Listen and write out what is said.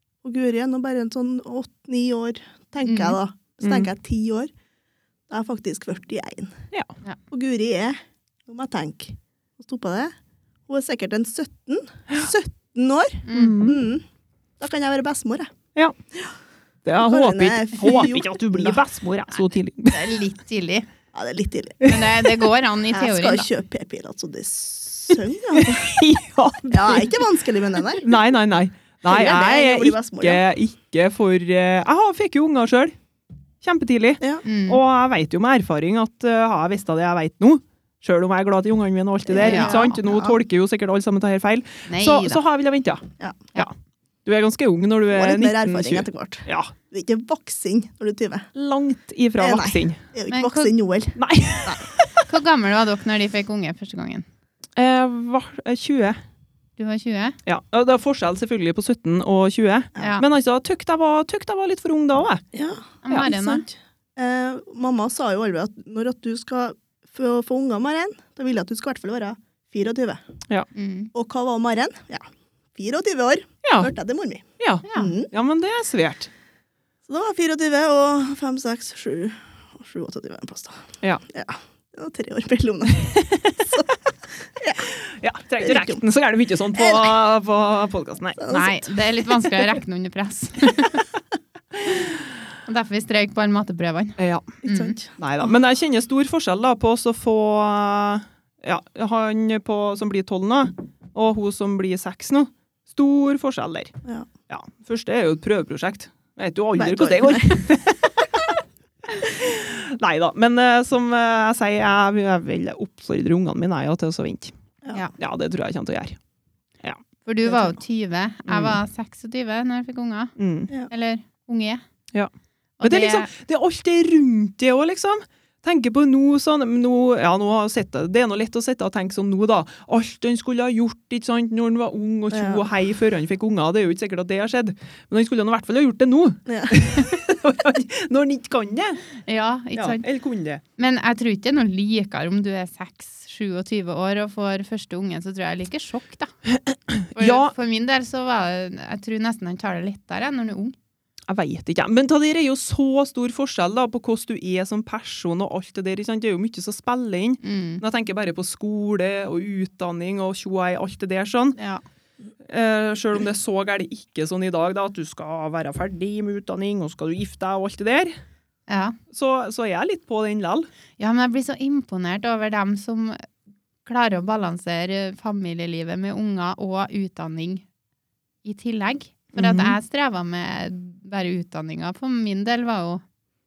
og Guri er nå bare en sånn åtte-ni år, tenker jeg da. Så Mm. tenker jeg ti år. Da er jeg faktisk 41. Ja. Ja. Og Guri er, nå må jeg tenke, og stoppa det, hun er sikkert en 17. 17 år! Mm. Mhm. Mm. Da kan jeg være bestemor, jeg. Det, jeg Kanskje håper det ikke, er håper ikke at du blir 14 da. bestemor jeg, så tidlig. Det er litt tidlig. Ja, det er litt tidlig. Men det, det går an i Jeg teorien, skal da. kjøpe p-pil, altså. Det sønger, altså. ja, Ja, det er ikke vanskelig med den der. Nei, nei, nei. Nei, Heller det jeg enn å er bli bestemor, ikke, ikke for eh, Jeg har- fikk jo unger sjøl. Kjempetidlig. Ja. Mm. Og jeg vet jo med erfaring at eh, har jeg visst av det jeg vet nå, sjøl om jeg er glad til ungene mine og alt det der, Ja. ikke sant? Nå Ja. tolker jo sikkert alle sammen det her feil, Nei så, da. så har jeg villet vente. Ja. ja. Du er ganske ung når du Får er litt mer erfaring 19-20. etter hvert. Ja. Du er ikke voksen når du er 20. Langt ifra Eh, nei. voksen. Jeg er jo Men ikke voksen nå heller. Nei. Hvor gammel var dere når de fikk unge første gangen? Jeg var eh, 20. Du var 20? Ja. Og Det er forskjell selvfølgelig på 17 og 20, Ja. men altså, tøkt jeg var, tøkt jeg var litt for ung da òg, jeg. Ja, Maren, ikke da? sant? Eh, mamma sa jo aldri at når at du skal få, få unger, Maren, da vil jeg at du skal i hvert fall være 24. Mm. Og hva var Maren? Ja, 24 år, Ja. hørte jeg til mor mi. Ja. Ja. Mm. ja, men det er svært. Så da var jeg 24 og 5, 6, 7, 7 28 en plass da. Ja. ja. det var tre år mellom der. Ja, Trenger ikke rekke den så gærent mye sånn på, på podkasten, nei. Så det var Nei, sånn. det er litt vanskelig å regne under press. Og derfor vi streik på alle matteprøvene. Ja, Ikke sant? nei da. Men jeg kjenner stor forskjell da på å få ja, han på, som blir tolv nå, og hun som blir seks nå. Stor forskjell der. Ja. Ja, Første er jo et prøveprosjekt. Vet jo aldri Vet hvordan det aldri, går. Nei da. Men eh, som eh, jeg sier, jeg, jeg vil oppfordre ungene mine jeg, til å så vente. Ja. Ja. Ja, det tror jeg jeg kommer til å gjøre. For du Det var jo tror 20. Jeg var 26 når jeg fikk unger. Mm. Eller unge. Ja. Og Men det er liksom, det er alt det rundt det òg, liksom. Tenker på nå sånn nå, ja, nå har jeg sett det. det er nå lett å sitte og tenke sånn nå, da. Alt han skulle ha gjort ikke sant, når han var ung og tjo Ja. og hei før han fikk unger, det er jo ikke sikkert at det har skjedd. Men han skulle nå i hvert fall ha gjort det nå. Ja. Når han ikke kan det. Ja, ikke Ja, sant? eller kunne det. Men jeg tror ikke det er noe likere om du er 6-27 år og får første ungen, så tror jeg jeg liker sjokk, da. For, Ja. for min del så var det Jeg tror nesten han tar det lettere enn når han er ung. Jeg veit ikke. Men det er jo så stor forskjell da, på hvordan du er som person og alt det der. Ikke sant? Det er jo mye som spiller inn. Mm. Men jeg tenker bare på skole og utdanning og tjo og hei, alt det der sånn. Ja. Eh, Sjøl om det er så gærent ikke sånn i dag, da, at du skal være ferdig med utdanning, og skal du gifte deg og alt det der, Ja. så, så er jeg litt på den lell. ja, men jeg blir så imponert over dem som klarer å balansere familielivet med unger og utdanning i tillegg. For at Mhm. jeg streva med bare utdanninga. For min del var jo